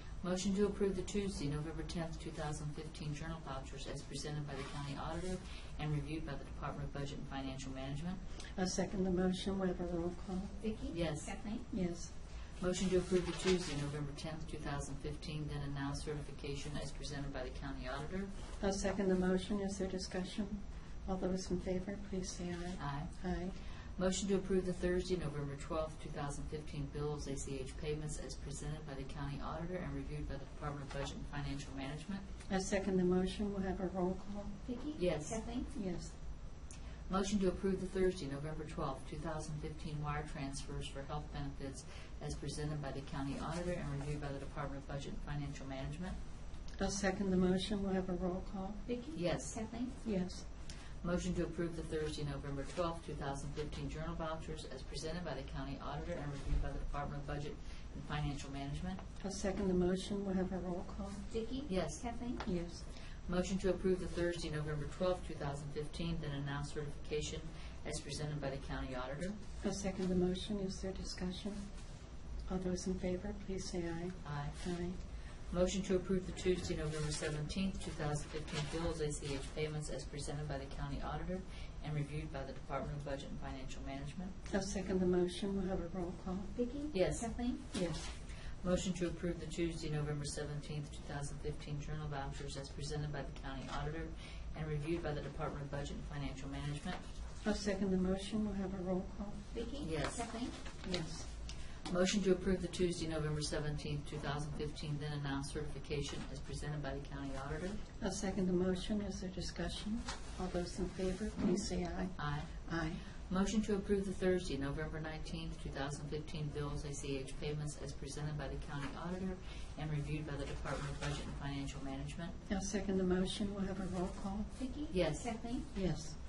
Motion to approve the Tuesday, November tenth, two thousand fifteen journal vouchers as presented by the county auditor and reviewed by the Department of Budget and Financial Management. I'll second the motion. We'll have a roll call. Vicki? Yes. Kathleen? Yes. Motion to approve the Tuesday, November tenth, two thousand fifteen then announced certification as presented by the county auditor. I'll second the motion. Is there discussion? All those in favor, please say aye. Aye. Aye. Motion to approve the Thursday, November twelfth, two thousand fifteen bills, ACH payments as presented by the county auditor and reviewed by the Department of Budget and Financial Management. I'll second the motion. We'll have a roll call. Vicki? Yes. Kathleen? Yes. Motion to approve the Thursday, November twelfth, two thousand fifteen wire transfers for health benefits as presented by the county auditor and reviewed by the Department of Budget and Financial Management. I'll second the motion. We'll have a roll call. Vicki? Yes. Kathleen? Yes. Motion to approve the Thursday, November twelfth, two thousand fifteen journal vouchers as presented by the county auditor and reviewed by the Department of Budget and Financial Management. I'll second the motion. We'll have a roll call. Vicki? Yes. Kathleen? Yes. Motion to approve the Thursday, November twelfth, two thousand fifteen, then announce certification as presented by the county auditor. I'll second the motion. Is there discussion? All those in favor, please say aye. Aye. Aye. Motion to approve the Tuesday, November seventeenth, two thousand fifteen bills, ACH payments as presented by the county auditor and reviewed by the Department of Budget and Financial Management. I'll second the motion. We'll have a roll call. Vicki? Yes. Kathleen? Yes. Motion to approve the Tuesday, November seventeenth, two thousand fifteen journal vouchers as presented by the county auditor and reviewed by the Department of Budget and Financial Management. I'll second the motion. We'll have a roll call. Vicki? Yes. Kathleen? Yes. Motion to approve the Tuesday, November seventeenth, two thousand fifteen, then announced certification as presented by the county auditor. I'll second the motion. Is there discussion? All those in favor, please say aye. Aye. Aye. Motion to approve the Thursday, November nineteenth, two thousand fifteen bills, ACH payments as presented by the county auditor and reviewed by the Department of Budget and Financial Management. I'll second the motion. We'll have a roll call. Vicki? Yes. Kathleen? Yes.